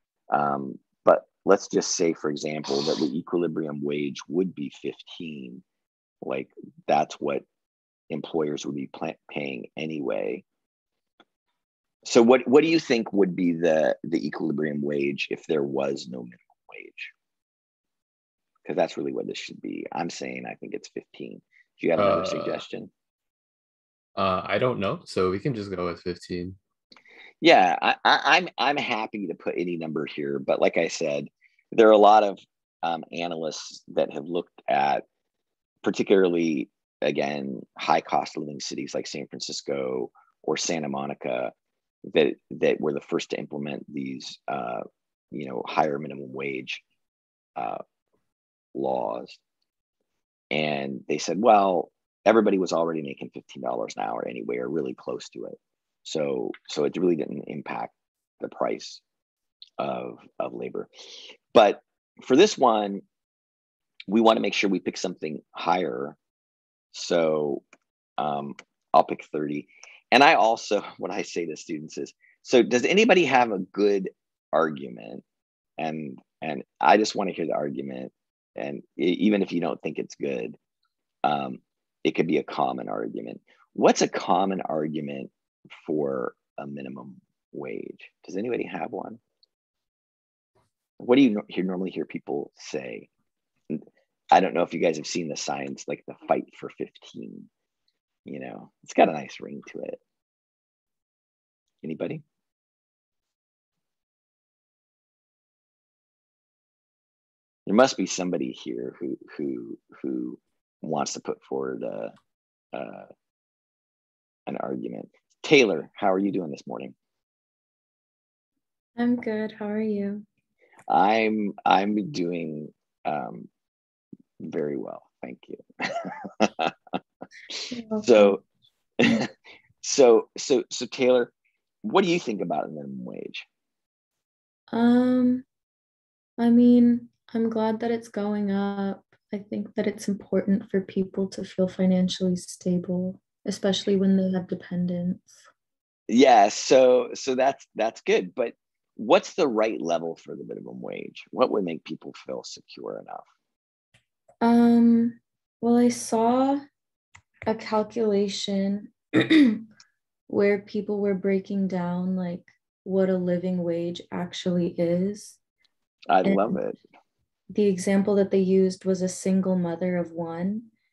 Um, but let's just say, for example, that the equilibrium wage would be 15. Like that's what employers would be paying anyway. So what what do you think would be the the equilibrium wage if there was no minimum wage? Because that's really what this should be. I'm saying I think it's 15. Do you have another uh, suggestion? Uh, I don't know, so we can just go with 15. Yeah, I, I, I'm I'm happy to put any number here, but like I said, there are a lot of um, analysts that have looked at, particularly again, high cost living cities like San Francisco or Santa Monica, that that were the first to implement these, uh, you know, higher minimum wage uh, laws. And they said, well, everybody was already making $15 an hour anyway, or really close to it. So, so it really didn't impact the price of, of labor. But for this one, we want to make sure we pick something higher. So um, I'll pick 30. And I also, what I say to students is, so does anybody have a good argument? And and I just want to hear the argument and even if you don't think it's good um, it could be a common argument. What's a common argument for a minimum wage? Does anybody have one? What do you hear, normally hear people say? I don't know if you guys have seen the signs like the fight for 15 you know? It's got a nice ring to it. Anybody there must be somebody here who who who wants to put forward a, a, an argument. Taylor, how are you doing this morning? I'm good. How are you? I'm I'm doing um, very well, thank you. so, so so so Taylor, what do you think about minimum wage? Um, I mean, I'm glad that it's going up. I think that it's important for people to feel financially stable, especially when they have dependents. Yeah, so so that's that's good, but what's the right level for the minimum wage? What would make people feel secure enough? Um, well, I saw a calculation where people were breaking down like what a living wage actually is. I And- love it. The example that they used was a single mother of one